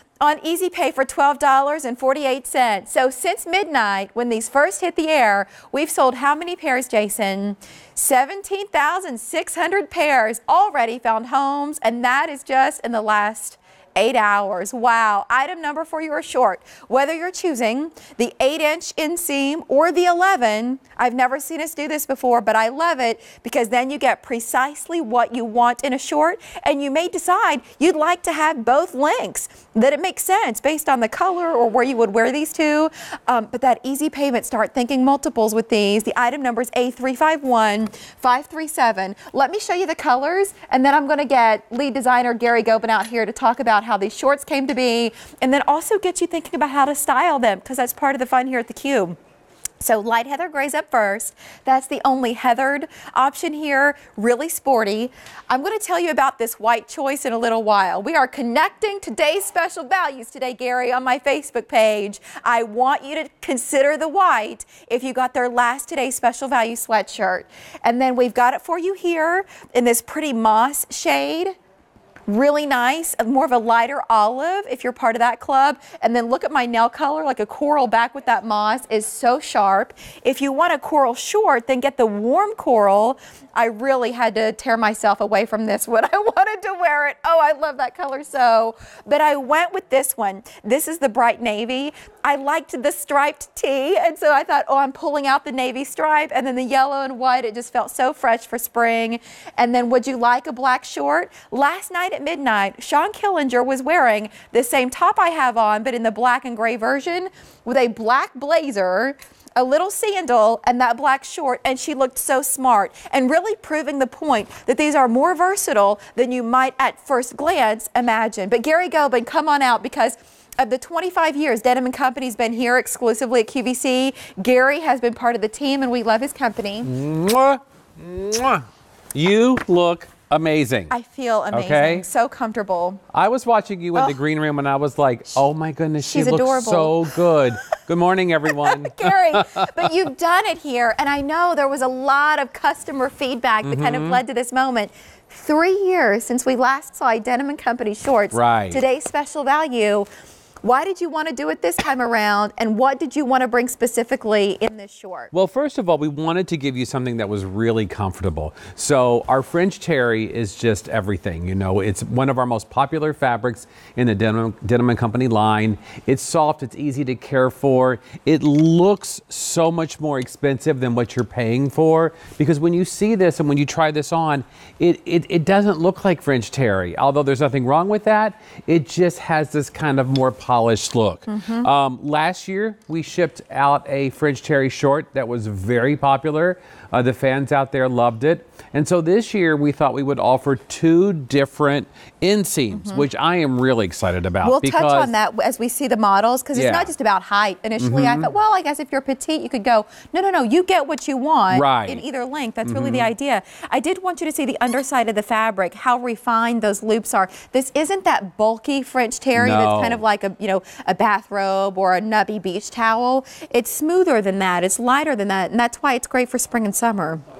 on Easy Pay for $12.48. So since midnight, when these first hit the air, we've sold how many pairs, Jason? 17,600 pairs already found homes, and that is just in the last eight hours. Wow. Item number for your short. Whether you're choosing the 8 inch inseam or the 11, I've never seen us do this before, but I love it because then you get precisely what you want in a short, and you may decide you'd like to have both lengths, that it makes sense based on the color or where you would wear these two. Um, but that easy payment, start thinking multiples with these. The item number is A351537. Let me show you the colors, and then I'm going to get lead designer Gary Gobin out here to talk about how these shorts came to be, and then also get you thinking about how to style them because that's part of the fun here at the Q. So light heather grays up first. That's the only heathered option here, really sporty. I'm going to tell you about this white choice in a little while. We are connecting today's special values today, Gary, on my Facebook page. I want you to consider the white if you got their last today's special value sweatshirt. And then we've got it for you here in this pretty moss shade really nice, uh, more of a lighter olive if you're part of that club. And then look at my nail color, like a coral back with that moss is so sharp. If you want a coral short, then get the warm coral. I really had to tear myself away from this one. I wanted to wear it. Oh, I love that color so. But I went with this one. This is the bright navy. I liked the striped tee. And so I thought, oh, I'm pulling out the navy stripe and then the yellow and white. It just felt so fresh for spring. And then would you like a black short? Last night at midnight, Shawn Killinger was wearing the same top I have on, but in the black and gray version with a black blazer a little sandal and that black short, and she looked so smart and really proving the point that these are more versatile than you might at first glance imagine. But Gary Gobin, come on out because of the 25 years Denim & Company's been here exclusively at QVC, Gary has been part of the team and we love his company. Mwah, mwah. You look amazing. I feel amazing. Okay. So comfortable. I was watching you in Oh. the green room and I was like, oh my goodness, she She's looks adorable. so good. Good morning, everyone. Gary, but you've done it here, and I know there was a lot of customer feedback that kind of Mm-hmm. led to this moment. Three years since we last saw Denim and Company shorts. Right. Today's special value. Why did you want to do it this time around, and what did you want to bring specifically in this short? Well, first of all, we wanted to give you something that was really comfortable. So, our French terry is just everything. You know, it's one of our most popular fabrics in the Denim, Denim and Company line. It's soft, it's easy to care for. It looks so much more expensive than what you're paying for because when you see this and when you try this on, it, it, it doesn't look like French terry. Although there's nothing wrong with that, it just has this kind of more polished look. Um, last year, we shipped out a French terry short that was very popular. Uh, the fans out there loved it. And so this year, we thought we would offer two different inseams, which I am really excited about. We'll because touch on that as we see the models because Yeah. Mm-hmm. it's not just about height. Initially, I thought, well, I guess if you're petite, you could go, no, no, no, you get what you want Right. in either length. That's really the idea. I did want you to see the underside of the fabric, how refined those loops are. This isn't that bulky French terry No. that's kind of like a, you know, a bathrobe or a nubby beach towel. It's smoother than that. It's lighter than that, and that's why it's great for spring and summer.